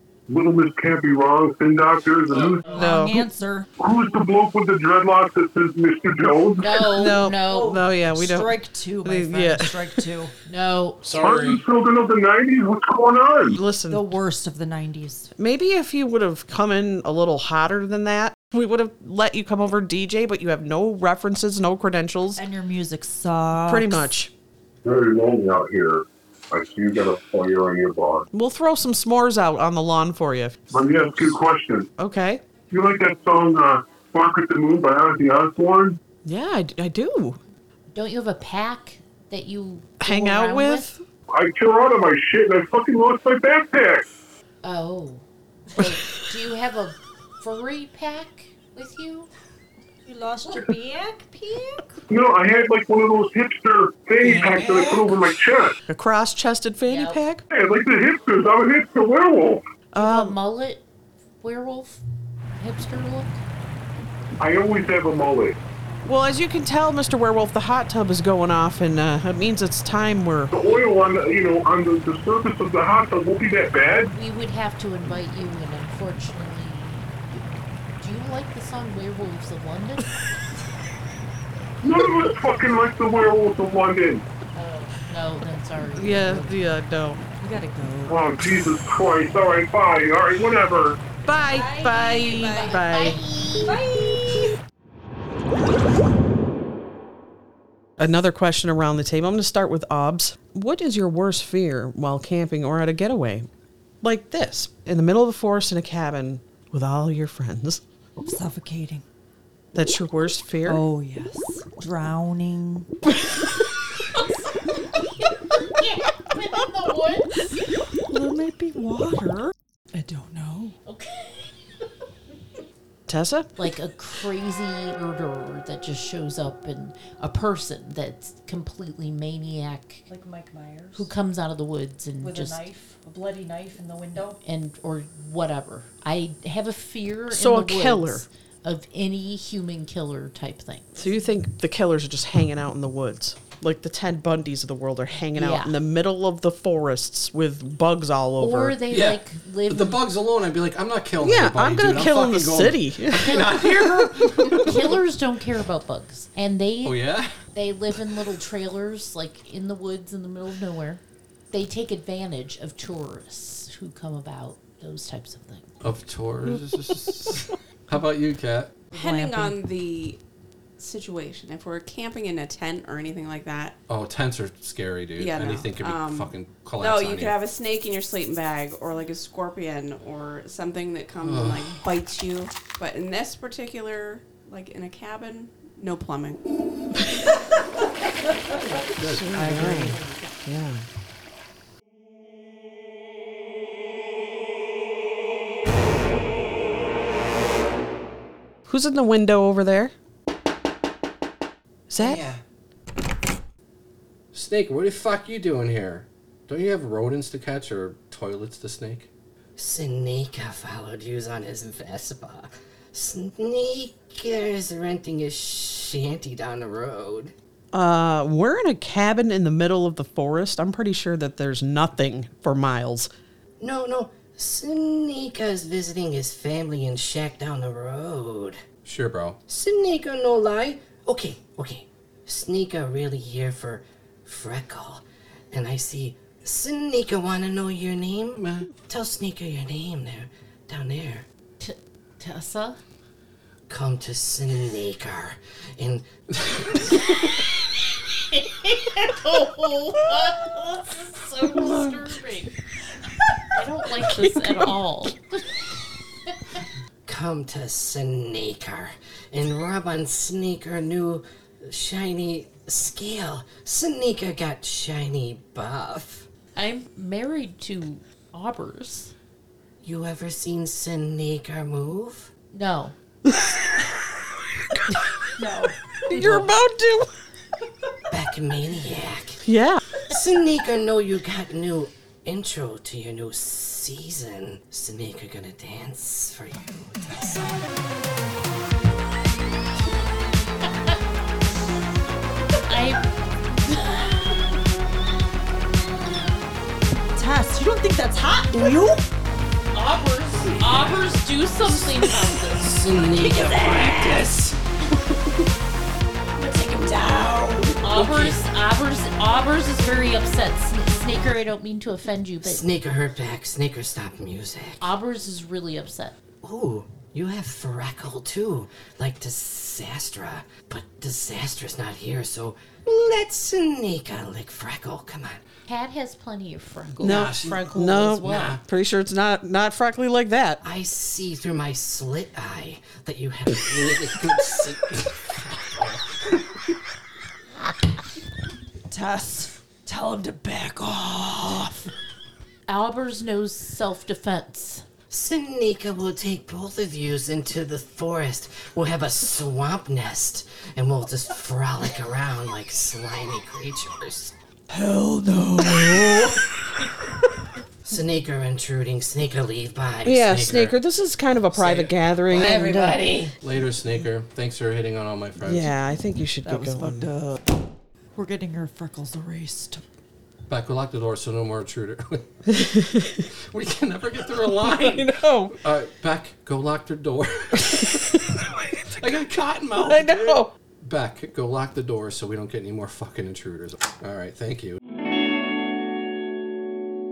Little Miss Can't Be Wrong, Thin Doctors, and who's, No. Wrong answer. who's the bloke with the dreadlocks that says Mr. Jones? No, No. no, No. no, Yeah, we don't. Strike two, my friend. yeah. Strike two. Aren't you Sorry. children of the 90s? What's going on? Listen. The worst of the 90s. Maybe if you would have come in a little hotter than that, we would have let you come over DJ, but you have no references, no credentials. And your music sucks. Pretty much. Very lonely out here. I see you got a fire on your bar. We'll throw some s'mores out on the lawn for you. Let me ask you a question. Okay. You like that song, uh, Spark at the Moon by Ozzy Osbourne? Yeah, I, I do. Don't you have a pack that you go Hang out around with? I tore out of my shit and I fucking lost my backpack. Oh, Wait, do you have a furry pack with you? You lost your back, pick? No, I had like one of those hipster fanny packs that I put over my chest. A cross chested fanny Yep. pack? Hey, like the hipsters, I'm a hipster werewolf. a Um, mullet werewolf hipster look? I always have a mullet. Well, as you can tell, Mr. Werewolf, the hot tub is going off, and uh, it means it's time we're. The oil on the, you know, on the, the surface of the hot tub won't be that bad. We would have to invite you, and unfortunately, do you like the song "Werewolves of London"? None of us fucking like the werewolf of London. Oh, no, then sorry. Yeah, yeah, no. You gotta go. Oh, Jesus Christ. All right, bye. All right, whatever. Bye, bye, bye. Another question around the table. I'm going to start with OBS. What is your worst fear while camping or at a getaway? Like this in the middle of the forest in a cabin with all your friends. Suffocating. That's your worst fear? Oh, yes. Drowning. Yeah, within the woods. there might be water. I don't know. Okay. Tessa? Like a crazy murderer that just shows up, and a person that's completely maniac Like Mike Myers. who comes out of the woods and just knife, a bloody knife in the window. and or whatever. I have a fear. So in the a woods killer. of any human killer type thing. So you think the killers are just hanging out in the woods? Like the Ted Bundys of the world are hanging out Yeah. in the middle of the forests with bugs all over. Or they Yeah. like live the bugs alone, I'd be like, I'm not killing yeah, anybody, I'm going to dude. kill in the fucking going- city. killers don't care about bugs. And they Oh, yeah? they live in little trailers like in the woods in the middle of nowhere. They take advantage of tourists who come about those types of things. Of tours. How about you, Kat? Depending Glamping. on the situation, if we're camping in a tent or anything like that, Oh, tents are scary, dude. Yeah, no. Anything could be Um, fucking no, collapse you on could have a snake in your sleeping bag or like a scorpion or something that comes and like bites you. But in this particular, like in a cabin, no plumbing. yeah. Who's in the window over there? Is that? Yeah. Snake, what the fuck you doing here? Don't you have rodents to catch or toilets to snake? Sneaker followed you on his Vespa. Sneaker's renting a shanty down the road. Uh, we're in a cabin in the middle of the forest. I'm pretty sure that there's nothing for miles. No, no, Sneaker's visiting his family in shack down the road. Sure, bro. Sneaker, no lie. Okay, okay. Sneaker really here for Freckle. And I see Sneaker wanna know your name? Tell Sneaker your name there, down there. T- Tessa? come to Sneaker and oh, this is so disturbing. I don't like this at all. come to Sneaker and rub on Sneaker new shiny scale. Sneaker got shiny buff. I'm married to Aubers. You ever seen Sneaker move? No. No. You're about to. Back maniac. Yeah. Sneaker know you got new intro to your new season. Sneaker gonna dance for you. I Tess, you don't think that's hot, do you? Aubers. Aubers, do something about this. Sneaker practice. Aubers, Aubers, Aubers is very upset. Sn- Snaker, I don't mean to offend you, but Sneaker hurt back. Sneaker stop music. Aubers is really upset. Ooh, you have freckle too, like Disastra. But Disastra's not here, so let Sneaker lick freckle. Come on. Cat has plenty of freckles. No, freckles no, as well. nah. pretty sure it's not not freckly like that. I see through my slit eye that you have really good. se- Tess, tell him to back off. Albers knows self defense. Sneaker will take both of yous into the forest. We'll have a swamp nest, and we'll just frolic around like slimy creatures. Hell no. Sneaker intruding, Sneaker leave by. Yeah, Sneaker, this is kind of a private gathering. and, uh, Everybody. Later, Sneaker. Thanks for hitting on all my friends. yeah, I think you should That get was going. fucked up. We're getting her freckles erased. Back, we locked the door, so no more intruder. we can never get through a line. No, All right, Beck, go lock the door. I got cotton mouth. I know. Beck, go lock the door so we don't get any more fucking intruders. All right, thank you.